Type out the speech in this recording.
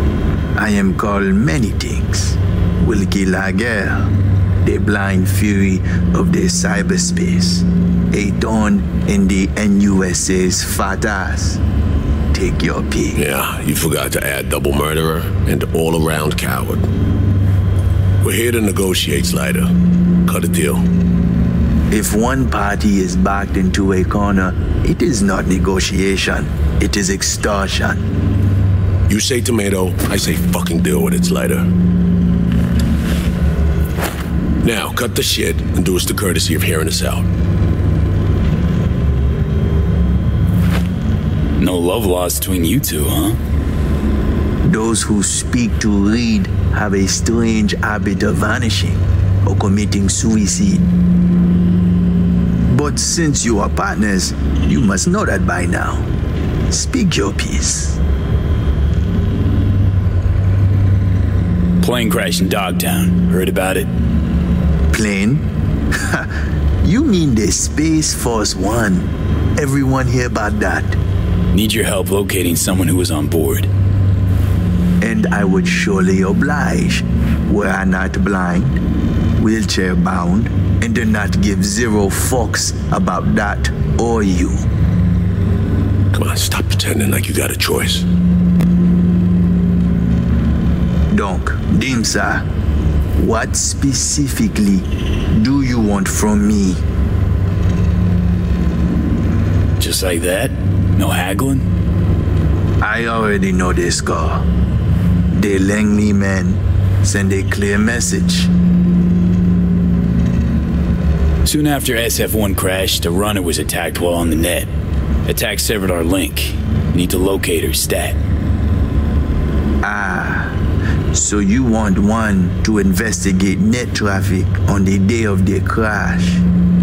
I am called many things. Wilkie Laguerre, the blind fury of the cyberspace, a thorn in the NUSA's fat ass. Take your pick. Yeah, you forgot to add double murderer and all-around coward. We're here to negotiate, Slider. Cut a deal. If one party is backed into a corner, it is not negotiation, it is extortion. You say tomato, I say fucking deal with it, Slider. Now, cut the shit and do us the courtesy of hearing us out. No love lost between you two, huh? Those who speak to Reed have a strange habit of vanishing or committing suicide. But since you are partners, you must know that by now. Speak your piece. Plane crash in Dogtown. Heard about it? Plane? you mean the Space Force One. Everyone hear about that. Need your help locating someone who was on board. And I would surely oblige were I not blind, wheelchair bound, do not give zero fucks about that or you. Come on, stop pretending like you got a choice. Donc, Dimsa, what specifically do you want from me? Just like that? No haggling? I already know this girl. The Langley men send a clear message. Soon after SF-1 crashed, a runner was attacked while on the net. Attack severed our link. Need to locate her stat. Ah, so you want one to investigate net traffic on the day of the crash?